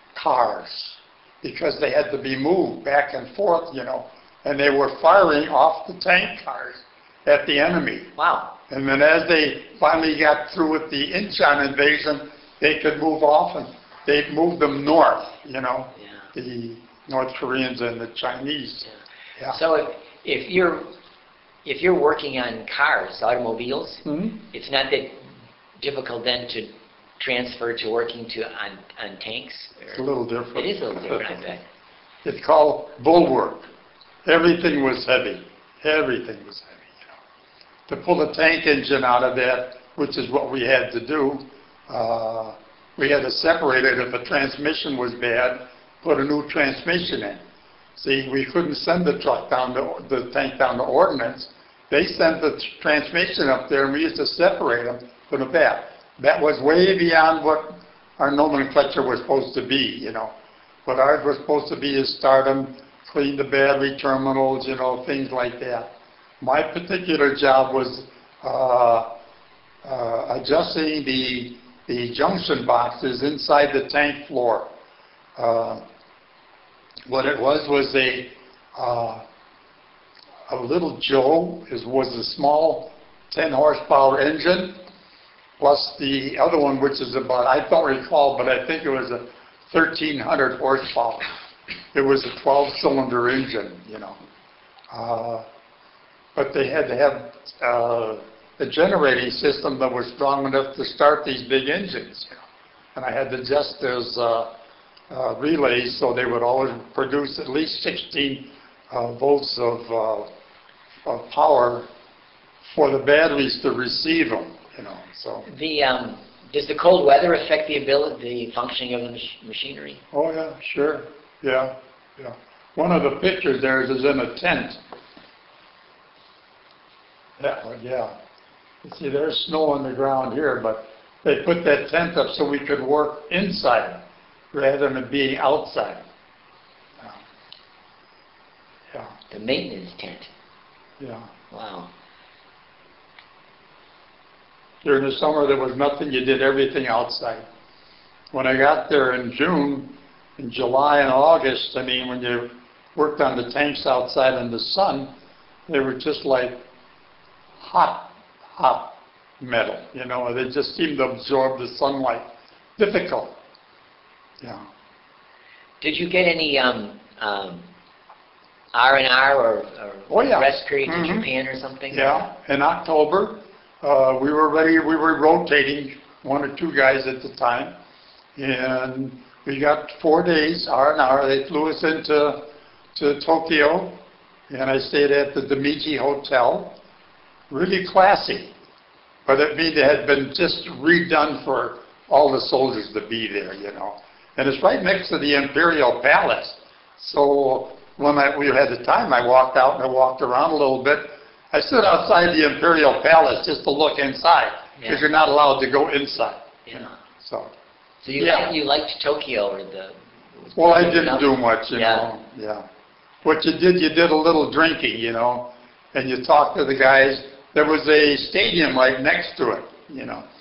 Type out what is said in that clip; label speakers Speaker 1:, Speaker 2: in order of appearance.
Speaker 1: cars because they had to be moved back and forth, you know, and they were firing off the tank cars at the enemy.
Speaker 2: Wow.
Speaker 1: And then as they finally got through with the Incheon invasion, they could move off and they moved them north, you know,
Speaker 2: Yeah.
Speaker 1: the North Koreans and the Chinese. Yeah.
Speaker 2: So if, if you're if you're working on cars, automobiles,
Speaker 1: Mhm.
Speaker 2: it's not that difficult then to transfer to working to on on tanks.
Speaker 1: It's a little different.
Speaker 2: it is a little different, I bet.
Speaker 1: It's called bulwark. Everything was heavy. Everything was heavy, you know. To pull a tank engine out of that, which is what we had to do, uh, we had to separate it. If a transmission was bad, put a new transmission in. See, we couldn't send the truck down to, the tank down to ordnance. They sent the transmission up there and we used to separate them, put them back. That was way beyond what our nomenclature was supposed to be, you know. What ours was supposed to be is start them, clean the battery terminals, you know, things like that. My particular job was uh, uh, adjusting the, the junction boxes inside the tank floor. Uh, What it was, was a, uh, a little Joe, is, was a small 10 horsepower engine, plus the other one, which is about, I don't recall, but I think it was a 1,300 horsepower. It was a 12-cylinder engine, you know. Uh, But they had to have uh, a generating system that was strong enough to start these big engines, you know. And I had to adjust those uh, uh, relays so they would always produce at least 16 uh, volts of, uh, of power for the batteries to receive them, you know, so.
Speaker 2: The um, does the cold weather affect the ability, the functioning of the mach- machinery?
Speaker 1: Oh, yeah, sure, yeah, yeah. One of the pictures there is is in a tent. That one, yeah. You see, there's snow on the ground here, but they put that tent up so we could work inside rather than being outside. Yeah. Yeah,
Speaker 2: The maintenance tent.
Speaker 1: yeah.
Speaker 2: Wow.
Speaker 1: During the summer, there was nothing, you did everything outside. When I got there in June, in July and August, I mean, when you worked on the tanks outside in the sun, they were just like hot, hot metal, you know, they just seemed to absorb the sunlight. Difficult. Yeah.
Speaker 2: Did you get any um, um, R and R or, or
Speaker 1: Oh, yeah.
Speaker 2: rest periods in
Speaker 1: Mhm.
Speaker 2: Japan or something?
Speaker 1: Yeah, in October, uh, we were ready, we were rotating, one or two guys at the time, and we got four days, R and R, they flew us into, to Tokyo, and I stayed at the Demiji Hotel, really classy, but it mean it had been just redone for all the soldiers to be there, you know. And it's right next to the Imperial Palace, so when I, we had the time, I walked out and I walked around a little bit. I stood outside the Imperial Palace just to look inside,
Speaker 2: Yeah.
Speaker 1: because you're not allowed to go inside,
Speaker 2: Yeah.
Speaker 1: so.
Speaker 2: So you,
Speaker 1: Yeah.
Speaker 2: you liked Tokyo or the?
Speaker 1: Well, I didn't do much, you
Speaker 2: Yeah.
Speaker 1: know, yeah. What you did, you did a little drinking, you know, and you talked to the guys. There was a stadium right next to it, you know,